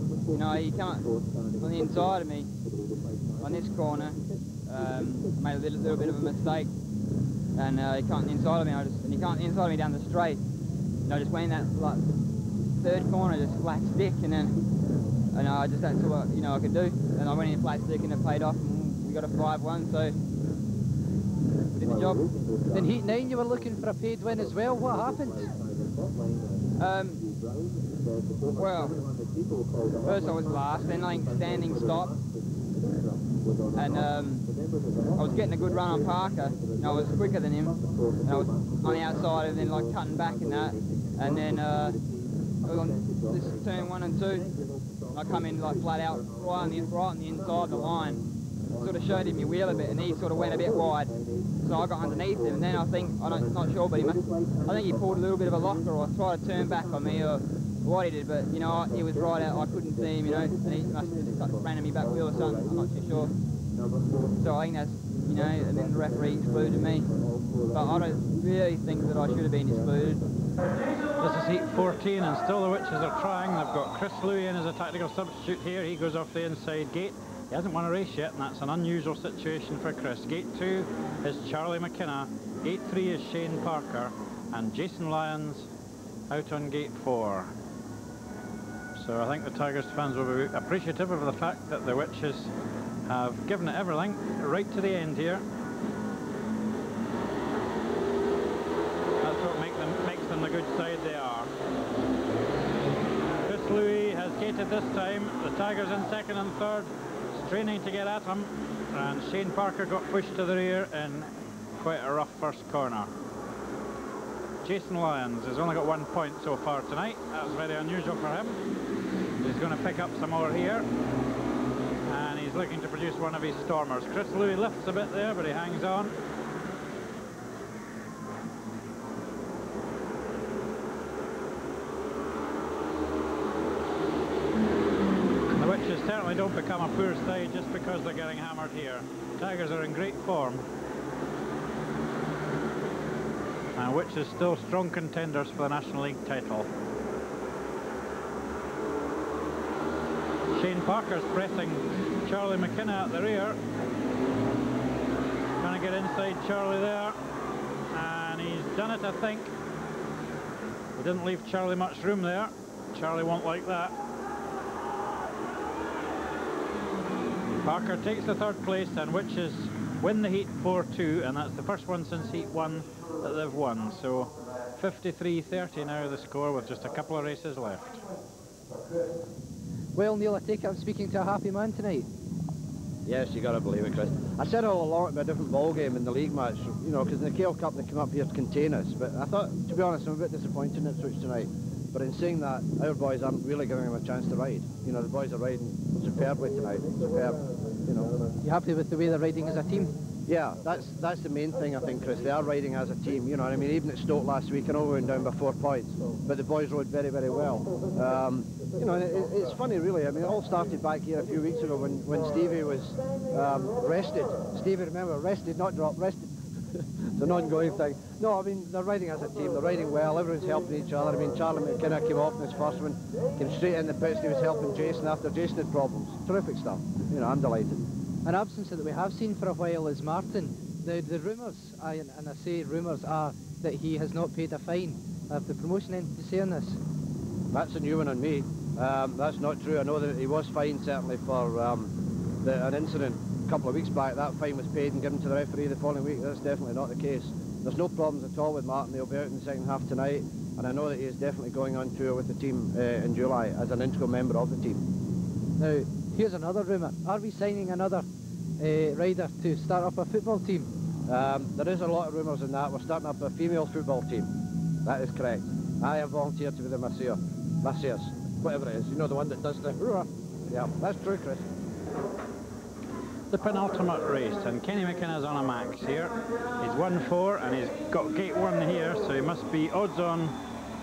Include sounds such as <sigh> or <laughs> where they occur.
you know, he can't on the inside of me on this corner. Um, made a little, little, bit of a mistake, and uh, he can't inside of me. I just, and he can't inside of me down the straight. And I just went in that like third corner, just flat stick, and then and uh, I just that's what you know I could do. And I went in flat stick, and it paid off, and we got a five-one. So we did the job. In Heat 9 you were looking for a paid win as well. What happened? Um, well, first I was last, then I think standing stop. And um, I was getting a good run on Parker, and I was quicker than him. And I was on the outside and then like cutting back and that. And then uh, was on this turn one and two. I come in like flat out right on the, right on the inside of the line. Sort of showed him your wheel a bit and he sort of went a bit wide. So I got underneath him and then I think, I'm not sure, but he must, I think he pulled a little bit of a locker or tried to turn back on me or what he did, but you know, he was right out, I couldn't see him, you know, and he must have just ran at me back wheel or something, I'm not too sure. So I think that's, you know, and then the referee excluded me. But I don't really think that I should have been excluded. This is heat 14 and still the Witches are trying. They've got Chris Louis in as a tactical substitute here. He goes off the inside gate. He hasn't won a race yet, and that's an unusual situation for Chris. Gate 2 is Charlie McKenna. Gate 3 is Shane Parker. And Jason Lyons out on gate 4. So I think the Tigers fans will be appreciative of the fact that the Witches have given it everything right to the end here. That's what make them, makes them the good side they are. Chris Louis has gated this time. The Tigers in second and third, straining to get at him. And Shane Parker got pushed to the rear in quite a rough first corner. Jason Lyons has only got one point so far tonight. That's very unusual for him. He's going to pick up some more here. And he's looking to produce one of his stormers. Chris Louis lifts a bit there, but he hangs on. The Witches certainly don't become a poor side just because they're getting hammered here. Tigers are in great form. and Witches still strong contenders for the National League title. Shane Parker's pressing Charlie McKenna at the rear. Trying to get inside Charlie there. And he's done it, I think. He didn't leave Charlie much room there. Charlie won't like that. Parker takes the third place and Witches win the heat 4-2, and that's the first one since heat 1 that they've won. So 53-30 now the score with just a couple of races left. Well, Neil, I take it I'm speaking to a happy man tonight. Yes, you got to believe it, Chris. I said all along it'd be a different ball game in the league match, you know, because in the KL Cup they come up here to contain us. But I thought, to be honest, I'm a bit disappointed in Ipswich tonight. But in saying that, our boys aren't really giving them a chance to ride. You know, the boys are riding superbly tonight. Superb, you know. You happy with the way they're riding as a team? Yeah, that's that's the main thing I think, Chris. They are riding as a team. You know, what I mean, even at Stoke last week, I know we went down by four points, but the boys rode very, very well. Um, you know, it, it's funny, really. I mean, it all started back here a few weeks ago when when Stevie was um, rested. Stevie, remember, rested, not dropped, rested. <laughs> it's an ongoing thing. No, I mean, they're riding as a team. They're riding well. Everyone's helping each other. I mean, Charlie McKenna came off in his first one, came straight in the pits. He was helping Jason after Jason had problems. Terrific stuff. You know, I'm delighted. An absence that we have seen for a while is Martin. The, the rumours, and I say rumours, are that he has not paid a fine. Have the promotion anything to say on this? That's a new one on me. Um, that's not true. I know that he was fined certainly for um, the, an incident a couple of weeks back. That fine was paid and given to the referee the following week. That's definitely not the case. There's no problems at all with Martin. He'll be out in the second half tonight. And I know that he is definitely going on tour with the team uh, in July as an integral member of the team. Now, here's another rumour. Are we signing another uh, rider to start up a football team? Um, there is a lot of rumours in that. We're starting up a female football team. That is correct. I have volunteered to be the masseur. Masseurs, whatever it is. You know, the one that does the hurrah. Yeah, that's true, Chris. The penultimate race, and Kenny McKenna's on a max here. He's won four, and he's got gate one here, so he must be odds on